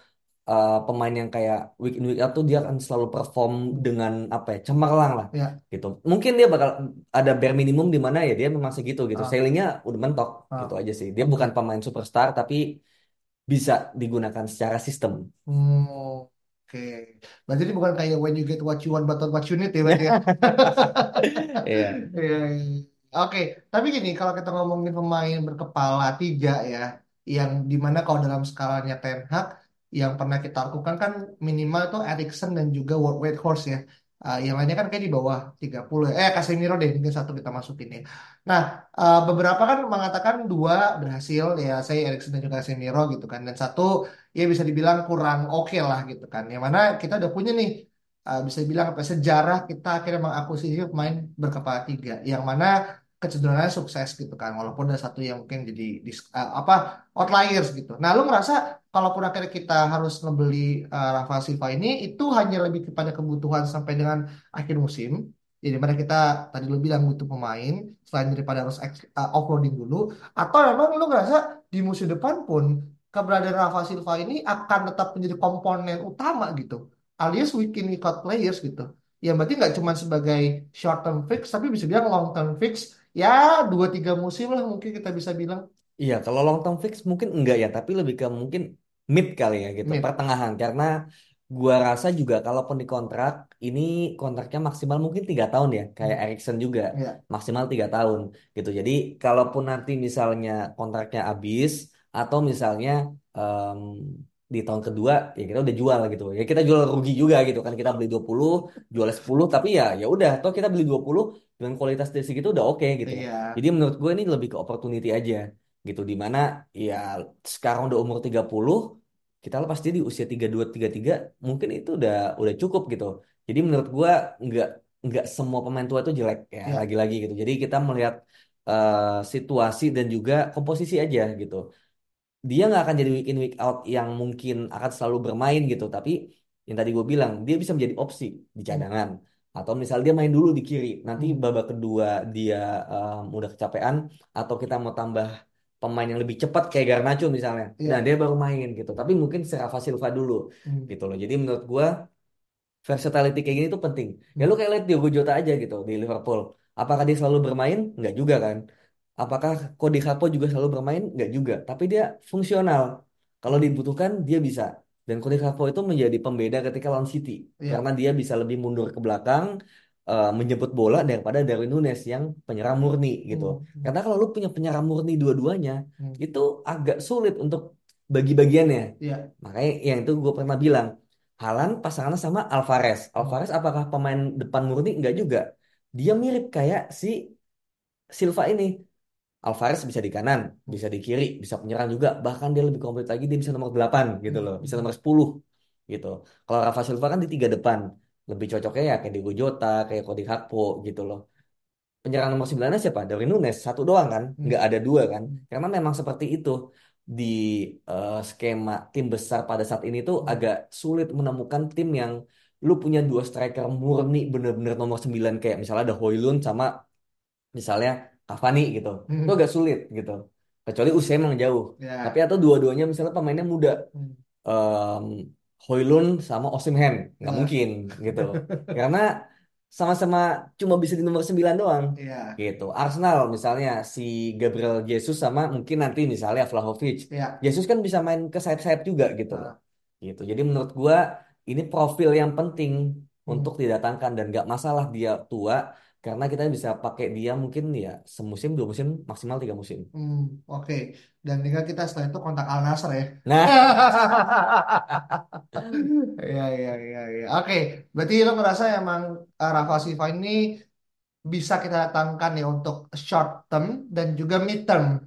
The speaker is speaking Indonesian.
uh, pemain yang kayak week in week out tuh dia akan selalu perform dengan apa ya cemerlang lah Ya. gitu mungkin dia bakal ada bare minimum di mana ya dia memang segitu gitu Ah. ceilingnya udah mentok Ah. gitu aja sih dia bukan pemain superstar tapi bisa digunakan secara sistem Hmm, Oke. Berarti ini bukan kayak when you get what you want but not what you need ya berarti ya. Iya. Iya, iya. Oke, tapi gini kalau kita ngomongin pemain berkepala tiga ya, yang di mana kalau dalam skalanya Ten Hag yang pernah kita lakukan kan minimal itu Erikson dan juga Wout Weghorst ya. Ah, yang lainnya kan kayak di bawah 30 ya. Eh Casemiro deh mungkin satu kita masukin ya. Nah, eh, beberapa kan mengatakan dua berhasil ya, saya Erikson dan juga Casemiro gitu kan. Dan satu ya bisa dibilang kurang oke lah gitu kan. Yang mana kita udah punya nih uh, bisa bilang apa sejarah kita akhirnya mengakuisisi pemain berkepala tiga yang mana kecenderungannya sukses gitu kan walaupun ada satu yang mungkin jadi uh, apa outliers gitu. Nah, lu ngerasa kalaupun akhirnya kita harus ngebeli uh, Rafa Silva ini itu hanya lebih kepada kebutuhan sampai dengan akhir musim. Jadi mana kita tadi lu bilang butuh pemain selain daripada harus uh, offloading dulu atau memang lu ngerasa di musim depan pun keberadaan Rafa Silva ini akan tetap menjadi komponen utama gitu alias week out players gitu. Ya berarti nggak cuma sebagai short term fix tapi bisa bilang long term fix ya dua tiga musim lah mungkin kita bisa bilang Iya, kalau long term fix mungkin enggak ya, tapi lebih ke mungkin mid kali ya gitu, Mid. pertengahan. Karena gua rasa juga kalaupun di kontrak ini kontraknya maksimal mungkin tiga tahun ya, kayak Hmm. Erikson juga ya maksimal tiga tahun gitu. Jadi kalaupun nanti misalnya kontraknya habis atau misalnya em, di tahun kedua ya kita udah jual gitu. Ya kita jual rugi juga gitu kan kita beli 20, jual 10 tapi ya ya udah toh kita beli 20 dengan kualitas dari segitu udah oke gitu. iya Jadi menurut gue ini lebih ke opportunity aja gitu di mana ya sekarang udah umur 30 kita lepas dia di usia 32 33 mungkin itu udah udah cukup gitu. Jadi menurut gue nggak nggak semua pemain tua itu jelek ya Ya. lagi-lagi gitu. Jadi kita melihat eh, situasi dan juga komposisi aja gitu dia nggak akan jadi week in week out yang mungkin akan selalu bermain gitu. Tapi yang tadi gue bilang dia bisa menjadi opsi di cadangan. Atau misal dia main dulu di kiri nanti Hmm. babak kedua dia um, udah kecapean atau kita mau tambah pemain yang lebih cepat kayak Garnacho misalnya Iya. nah dia baru main gitu. Tapi mungkin Rafa Silva dulu Hmm. gitu loh. Jadi menurut gue versatility kayak gini tuh penting. Ya Hmm. lu kayak lihat Diogo Jota aja gitu di Liverpool. Apakah dia selalu bermain? Nggak juga kan apakah Cody Gakpo juga selalu bermain nggak juga tapi dia fungsional Kalau dibutuhkan dia bisa. Dan Cody Gakpo itu menjadi pembeda ketika lawan City Iya. karena dia bisa lebih mundur ke belakang eh, menjemput bola daripada Darwin Nunes yang penyerang murni gitu. Hmm. Karena kalau lu punya penyerang murni dua-duanya Hmm. itu agak sulit untuk bagi-bagiannya. Iya. Makanya yang itu gue pernah bilang, Haaland pasangannya sama Alvarez. Alvarez apakah pemain depan murni? Enggak juga. Dia mirip kayak si Silva ini. Alvarez bisa di kanan, bisa di kiri, bisa penyerang juga. Bahkan dia lebih komplit lagi, dia bisa nomor 8 gitu loh. Bisa nomor 10 gitu. Kalau Rafa Silva kan di tiga depan. Lebih cocoknya ya kayak Diego Jota, kayak Cody Gakpo gitu loh. Penyerang nomor 9 siapa? Darwin Nunes, satu doang kan? Hmm. Nggak ada dua kan? Karena memang seperti itu. Di eh, skema tim besar pada saat ini tuh Hmm. agak sulit menemukan tim yang lu punya dua striker murni bener-bener nomor 9 kayak misalnya ada Højlund sama misalnya Cavani gitu. Hmm. Itu agak sulit gitu. Kecuali usia emang jauh. Ya. Tapi atau dua-duanya misalnya pemainnya muda. Hmm. Em Højlund sama Osimhen. Nggak Ya. mungkin gitu. Karena sama-sama cuma bisa di nomor 9 doang. Iya. Gitu. Arsenal misalnya si Gabriel Jesus sama mungkin nanti misalnya Vlahovic. Iya. Jesus kan bisa main ke sayap-sayap juga gitu. Ah. Gitu. Jadi menurut gua ini profil yang penting Hmm. untuk didatangkan dan nggak masalah dia tua karena kita bisa pakai dia mungkin ya semusim dua musim maksimal tiga musim. Hmm, oke. Dan tinggal kita setelah itu kontak Al Nassr ya. Nah, Iya, iya, iya, iya. Oke, berarti lo ngerasa emang uh, Rafa Silva ini bisa kita datangkan ya untuk short term dan juga mid term